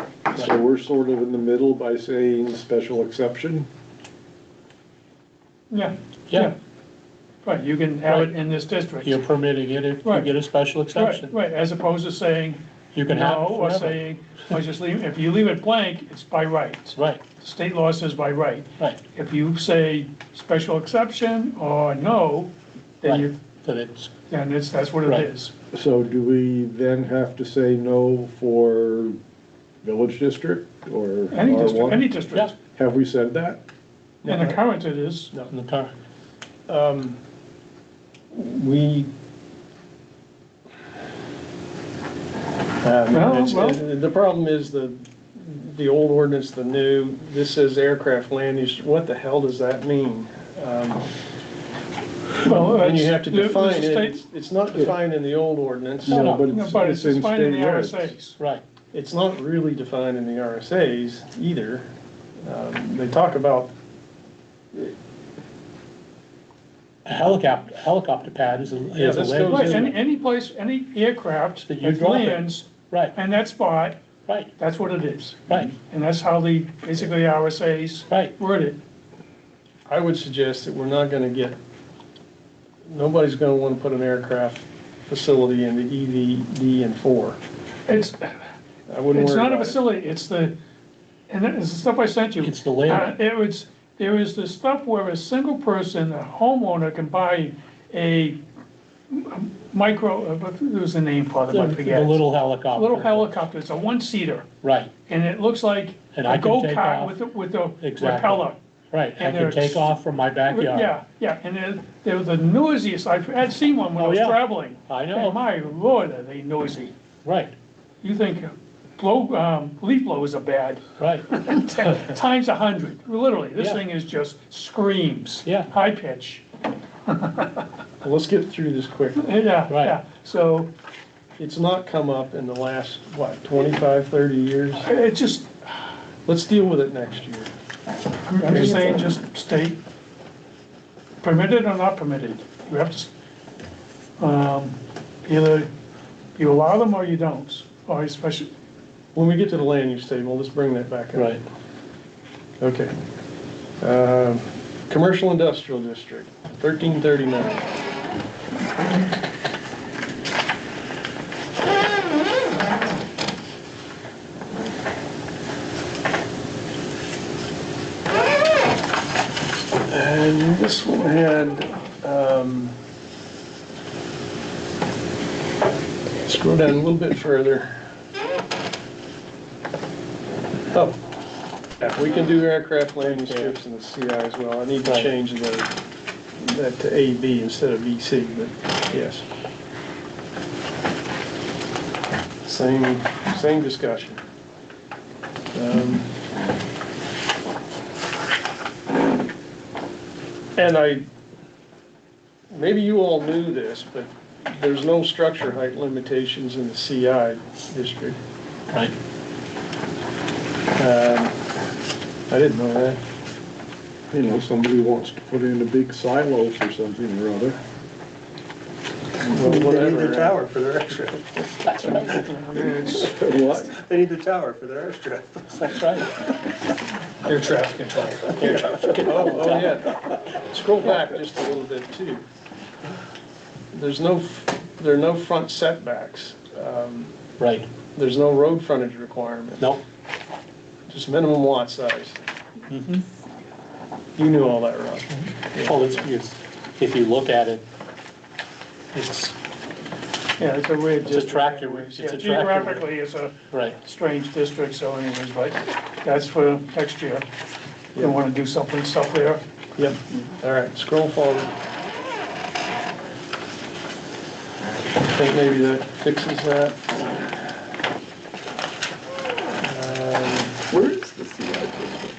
So we're sort of in the middle by saying special exception. Yeah, Yeah, yeah. Right, you can have it in this district. you're permitting it if you Right. get a special Right, exception. right, as opposed to saying You can have no, it or forever. saying, or just leave, if you leave it blank, it's by right. Right, State law says by right. right, If you say special exception or no, then right, you, that it's, then it's, that's what it Right. is. So do we then have to say no for village district or Any district, any R1? district. yeah, Have we said that? In the current it is, not in the car. Um, We. Um, Well, it's- well- The the problem is the, the old ordinance, the new, this says aircraft land use, what the hell does that mean? Um, well. And you it's- have to the- the define it, state- It's- it's not defined in the old ordinance, No, No, no, but No, it's, but it's it's in defined in the state regs. RSA's. Right, it's not really defined in the RSA's either. Um, They talk about, a helicopter, helicopter pad is a, Yeah, is a this Right, goes land. any, any place, any aircraft That you that drop it. lands Right, in that spot, right, that's what it is. right, And that's how the, basically RSA's right, word it. I would suggest that we're not gonna get, nobody's gonna wanna put an aircraft facility in the EVD and four. It's, I wouldn't it's worry not a about it. facility, it's the, and it's the stuff I sent you. It's the land. Uh, It was, there is the stuff where a single person, a homeowner can buy a micro, uh, what was the name for them, the I the forget. little helicopter. Little helicopter, it's a one-seater. Right, and it looks like And a I can take go-kart off. with, a- with a Exactly. propeller. right, I And can there's- take off from my backyard. Yeah, yeah, and they're, they're the noisiest, I've, I'd seen one when I Oh, was yeah. traveling. I Oh, know, my lord, are they noisy. right, You think blow, um, leaf blowers are bad, right, Ten- times a hundred, literally, this Yeah. thing is just screams. Yeah. High pitch, Well, Let's get through this quick. yeah, Right. uh, yeah, so It's not come up in the last, what, 25, 30 years? it just, Let's deal with it next year. I'm I'm just saying, just state permitted or not permitted, you have to, s- um, either you allow them or you don't, or especially, When we get to the land use table, let's bring that back up. right. Okay. Um, Commercial industrial district, 1339. And this one had, um, scroll down a little bit further. Oh, yeah, we can do aircraft landing strips in the CI as well. I need to Right. change the, that to AB instead of BC, but yes. Same, same discussion. Um, And I, maybe you all knew this, but there's no structure height limitations in the CI district. Right, Um, I didn't know that. You know, somebody wants to put in a big silo for something or other. Well, They need whatever. the tower for their airstrip. it's, What? They need the tower for their airstrip. that's right, Air traffic control. Oh, oh, yeah. Scroll back just a little bit too. There's no, there are no front setbacks. Um, right, There's no road frontage requirement, no, just minimum lot size. Mm-hmm. You knew all that, Rob. well, it's, it's, if you look at it, it's, yeah, it's a weird It's a district. tractor- anyways. it's Yeah, a tractor route. Geographically, it's a right, strange district, so anyways, but that's for next year. You wanna do something, stuff there, Yep. All right, scroll forward. I think maybe that fixes that. Um, Where is the CI